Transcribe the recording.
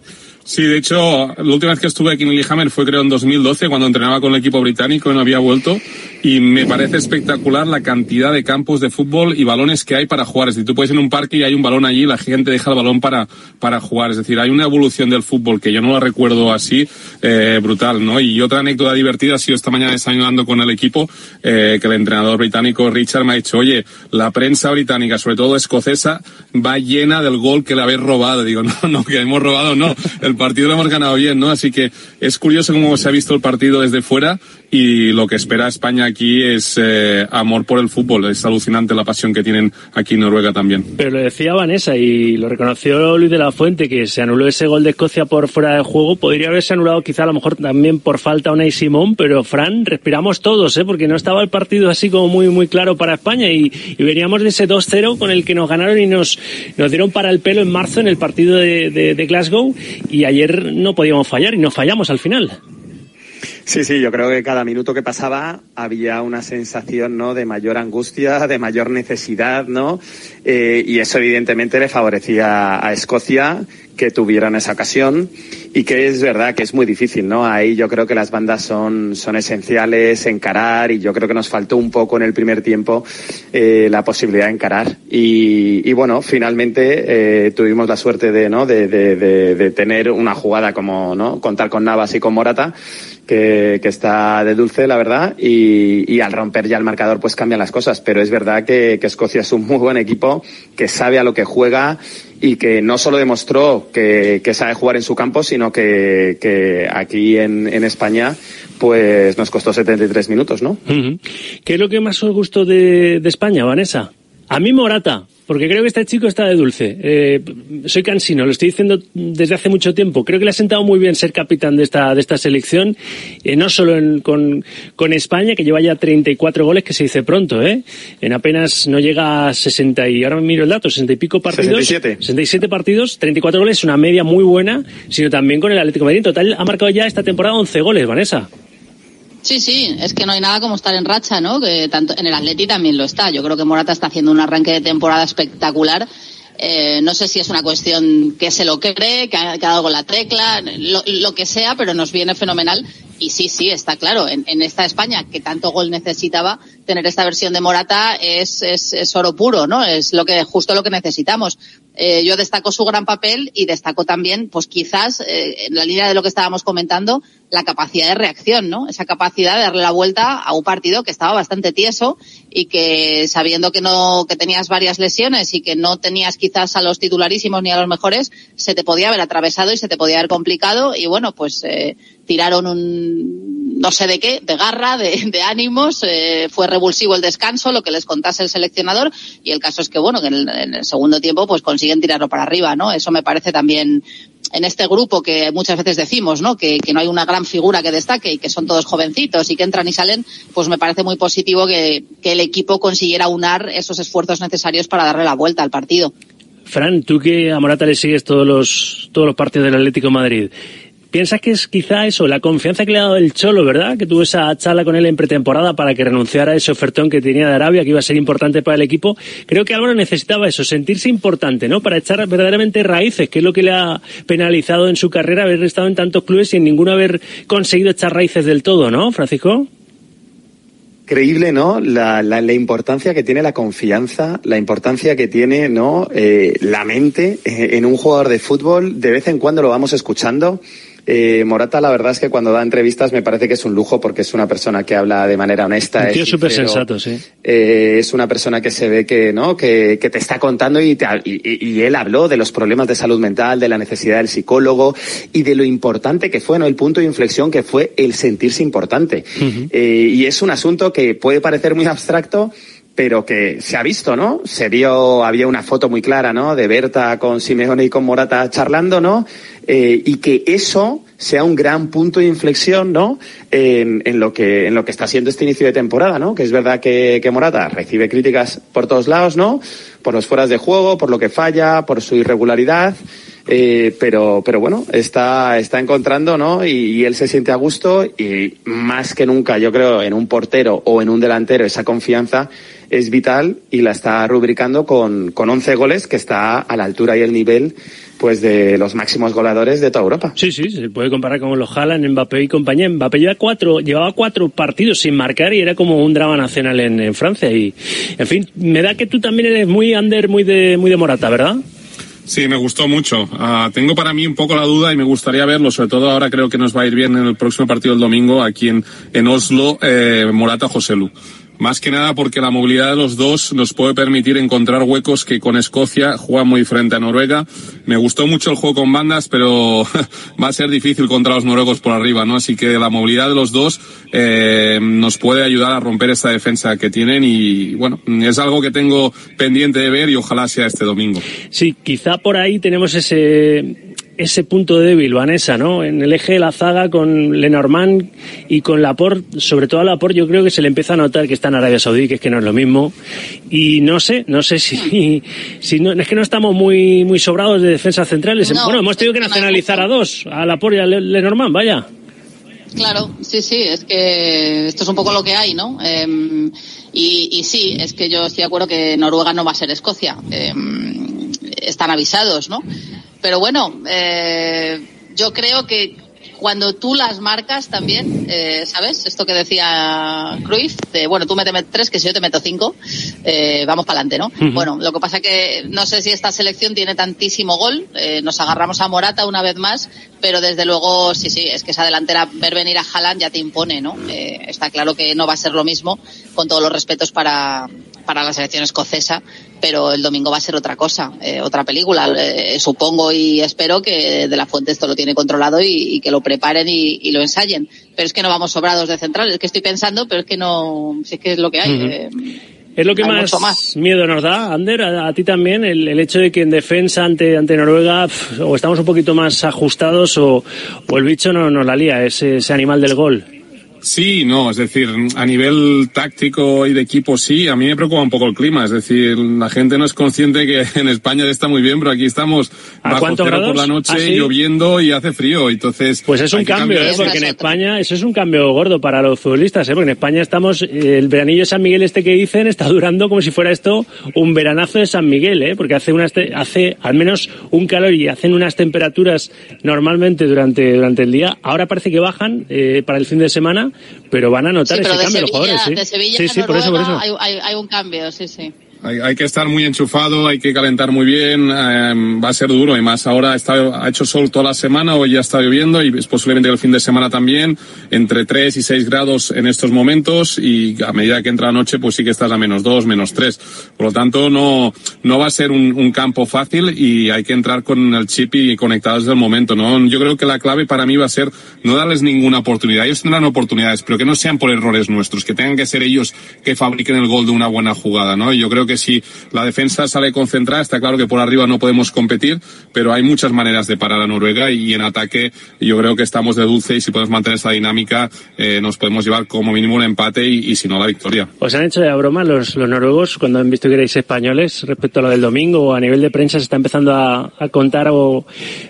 Sí, de hecho, la última vez que estuve aquí en Lillehammer fue creo en 2012, cuando entrenaba con el equipo británico y no había vuelto. Y me parece espectacular la cantidad de campos de fútbol y balones que hay para jugar. Es decir, tú puedes ir en un parque y hay un balón allí y la gente deja el balón para, para jugar. Es decir, hay una evolución del fútbol que yo no la recuerdo así, eh, brutal, ¿no? Y otra anécdota divertida ha sido esta mañana desayunando con el equipo, eh, que el entrenador británico Richard me ha dicho, oye, la prensa británica, sobre todo escocesa, va llena del gol que le habéis robado. Digo, no, no, que hemos robado, no. El partido lo hemos ganado bien, ¿no? Así que es curioso cómo se ha visto el partido desde fuera y lo que espera España aquí es eh, amor por el fútbol. Es alucinante la pasión que tienen aquí en Noruega también. Pero lo decía Vanessa y lo reconoció Luis de la Fuente, que se anuló ese gol de Escocia por fuera de juego. Podría haberse anulado quizá a lo mejor también por falta a Unai Simón, pero Fran, respiramos todos, ¿eh? porque no estaba el partido así como muy muy claro para España y, y veníamos de ese 2-0 con el que nos ganaron y nos, nos dieron para el pelo en marzo en el partido de, de, de Glasgow y ayer no podíamos fallar y nos fallamos al final. Sí, sí, yo creo que cada minuto que pasaba había una sensación, ¿no? De mayor angustia, de mayor necesidad, ¿no? Eh, y eso evidentemente le favorecía a Escocia que tuvieran esa ocasión y que es verdad que es muy difícil, ¿no? Ahí yo creo que las bandas son, son esenciales, encarar y yo creo que nos faltó un poco en el primer tiempo eh, la posibilidad de encarar. Y, y bueno, finalmente eh, tuvimos la suerte de, ¿no? De, de, de, de tener una jugada como, ¿no? Contar con Navas y con Morata que, que, está de dulce, la verdad, y, y, al romper ya el marcador pues cambian las cosas, pero es verdad que, que, Escocia es un muy buen equipo, que sabe a lo que juega y que no solo demostró que, sabe jugar en su campo, sino que, que aquí en, España pues nos costó 73 minutos, ¿no? ¿Qué es lo que más os gustó de, de España, Vanessa? A mí Morata, porque creo que este chico está de dulce. Eh, soy cansino, lo estoy diciendo desde hace mucho tiempo. Creo que le ha sentado muy bien ser capitán de esta, de esta selección, eh, no solo en, con, con, España, que lleva ya 34 goles, que se dice pronto, ¿eh? En apenas no llega a 60 y, ahora me miro el dato, 60 y pico partidos. 67. 67 partidos, 34 goles, una media muy buena, sino también con el Atlético de Madrid. En total ha marcado ya esta temporada 11 goles, Vanessa. Sí, sí, es que no hay nada como estar en racha, ¿no? Que tanto en el Atleti también lo está. Yo creo que Morata está haciendo un arranque de temporada espectacular. Eh, no sé si es una cuestión que se lo cree, que ha, quedado con la tecla, lo, que sea, pero nos viene fenomenal. Y sí, sí, está claro, en, en, esta España que tanto gol necesitaba, tener esta versión de Morata es, es, es oro puro, ¿no? Es lo que, justo lo que necesitamos. Eh, yo destaco su gran papel y destaco también, pues quizás, eh, en la línea de lo que estábamos comentando, la capacidad de reacción, ¿no? Esa capacidad de darle la vuelta a un partido que estaba bastante tieso y que sabiendo que no, que tenías varias lesiones y que no tenías quizás a los titularísimos ni a los mejores, se te podía haber atravesado y se te podía haber complicado y bueno, pues eh, tiraron un, no sé de qué, de garra, de, de ánimos, eh, fue revulsivo el descanso, lo que les contase el seleccionador y el caso es que bueno, que en el, en el segundo tiempo pues consiguen tirarlo para arriba, ¿no? Eso me parece también en este grupo que muchas veces decimos, ¿no? Que, no hay una gran figura que destaque y que son todos jovencitos y que entran y salen, pues me parece muy positivo que, el equipo consiguiera unar esos esfuerzos necesarios para darle la vuelta al partido. Fran, tú que a Morata le sigues todos los, todos los partidos del Atlético Madrid, ¿Piensas que es quizá eso, la confianza que le ha dado el Cholo, verdad? Que tuvo esa charla con él en pretemporada para que renunciara a ese ofertón que tenía de Arabia, que iba a ser importante para el equipo. Creo que Álvaro necesitaba eso, sentirse importante, ¿no? Para echar verdaderamente raíces, que es lo que le ha penalizado en su carrera haber estado en tantos clubes y en ninguno haber conseguido echar raíces del todo, ¿no, Francisco? Increíble, ¿no? La, importancia que tiene la confianza, la importancia que tiene, ¿no? Eh, la mente eh, en un jugador de fútbol. De vez en cuando lo vamos escuchando. Eh, Morata, la verdad es que cuando da entrevistas me parece que es un lujo porque es una persona que habla de manera honesta. Un tío súper sensato, sí. Eh, es una persona que se ve que, ¿no? Que, que te está contando y, te, y, y, él habló de los problemas de salud mental, de la necesidad del psicólogo y de lo importante que fue, ¿no? El punto de inflexión que fue el sentirse importante. Uh -huh. eh, y es un asunto que puede parecer muy abstracto, pero que se ha visto, ¿no? Se vio, había una foto muy clara, ¿no? De Berta con Simeone y con Morata charlando, ¿no? Eh, y que eso sea un gran punto de inflexión, ¿no? En, lo que en lo que está siendo este inicio de temporada, ¿no? Que es verdad que, que Morata recibe críticas por todos lados, ¿no? Por los fueras de juego, por lo que falla, por su irregularidad. Eh, pero, pero bueno, está, está encontrando, ¿no? Y, y, él se siente a gusto y más que nunca, yo creo, en un portero o en un delantero, esa confianza es vital y la está rubricando con, con 11 goles, que está a la altura y el nivel pues de los máximos goleadores de toda Europa. Sí, sí, se puede comparar con los Haaland, Mbappé y compañía. Mbappé lleva cuatro, llevaba cuatro partidos sin marcar y era como un drama nacional en, en Francia. Y, en fin, me da que tú también eres muy under, muy de, muy de Morata, ¿verdad? Sí, me gustó mucho. Uh, tengo para mí un poco la duda y me gustaría verlo, sobre todo ahora creo que nos va a ir bien en el próximo partido del domingo aquí en, en Oslo, eh, Morata Joselu. Más que nada porque la movilidad de los dos nos puede permitir encontrar huecos que con Escocia juegan muy diferente a Noruega. Me gustó mucho el juego con bandas, pero va a ser difícil contra los noruegos por arriba, ¿no? Así que la movilidad de los dos eh, nos puede ayudar a romper esta defensa que tienen y, bueno, es algo que tengo pendiente de ver y ojalá sea este domingo. Sí, quizá por ahí tenemos ese ese punto débil, Vanessa, ¿no? En el eje de la zaga con Lenormand y con Laporte, sobre todo a Laporte yo creo que se le empieza a notar que está en Arabia Saudí, que es que no es lo mismo. Y no sé, no sé si, si no, es que no estamos muy, muy sobrados de defensas centrales. No, bueno, hemos tenido que nacionalizar a dos, a Laporte y a Lenormand, vaya. Claro, sí, sí, es que esto es un poco lo que hay, ¿no? Eh, y, y, sí, es que yo estoy de acuerdo que Noruega no va a ser Escocia. Eh, están avisados, ¿no? Pero bueno, eh, yo creo que cuando tú las marcas también, eh, ¿sabes? Esto que decía Cruyff, de, bueno, tú méteme tres, que si yo te meto cinco, eh, vamos para adelante, ¿no? Uh -huh. Bueno, lo que pasa que no sé si esta selección tiene tantísimo gol, eh, nos agarramos a Morata una vez más, pero desde luego, sí, sí, es que esa delantera, ver venir a Haaland ya te impone, ¿no? Eh, está claro que no va a ser lo mismo, con todos los respetos para, para la selección escocesa, pero el domingo va a ser otra cosa, eh, otra película. Eh, supongo y espero que De La Fuente esto lo tiene controlado y, y que lo preparen y, y, lo ensayen. Pero es que no vamos sobrados de centrales, es que estoy pensando, pero es que no, si es que es lo que hay. Uh -huh. eh, es lo que más, más, miedo nos da, Ander, a, a ti también, el, el, hecho de que en defensa ante, ante Noruega pff, o estamos un poquito más ajustados o, o el bicho no nos la lía, ese, ese animal del gol. Sí, no, es decir, a nivel táctico y de equipo sí, a mí me preocupa un poco el clima, es decir, la gente no es consciente que en España está muy bien, pero aquí estamos bajo cero grados? por la noche, ¿Ah, sí? lloviendo y hace frío, entonces... Pues es un cambio, ¿eh? porque en España eso es un cambio gordo para los futbolistas, ¿eh? porque en España estamos, el veranillo de San Miguel este que dicen está durando como si fuera esto un veranazo de San Miguel, ¿eh? porque hace, unas hace al menos un calor y hacen unas temperaturas normalmente durante, durante el día, ahora parece que bajan eh, para el fin de semana, pero van a notar sí, ese cambio Sevilla, los jugadores. ¿sí? De Sevilla sí, sí, por eso, por eso. Hay, hay, hay un cambio, sí, sí. Hay, que estar muy enchufado, hay que calentar muy bien, eh, va a ser duro y más ahora está, ha hecho sol toda la semana, hoy ya está lloviendo y posiblemente el fin de semana también, entre 3 y 6 grados en estos momentos y a medida que entra la noche pues sí que estás a menos 2, menos 3. Por lo tanto no, no va a ser un, campo fácil y hay que entrar con el chip y conectados desde el momento. ¿no? Yo creo que la clave para mí va a ser no darles ninguna oportunidad. Ellos tendrán oportunidades, pero que no sean por errores nuestros, que tengan que ser ellos que fabriquen el gol de una buena jugada. ¿no? Yo creo que si la defensa sale concentrada, está claro que por arriba no podemos competir, pero hay muchas maneras de parar a Noruega y, en ataque yo creo que estamos de dulce y si podemos mantener esa dinámica eh, nos podemos llevar como mínimo un empate y, y, si no la victoria. ¿Os han hecho de broma los, los noruegos cuando han visto que erais españoles respecto a lo del domingo o a nivel de prensa se está empezando a, a contar o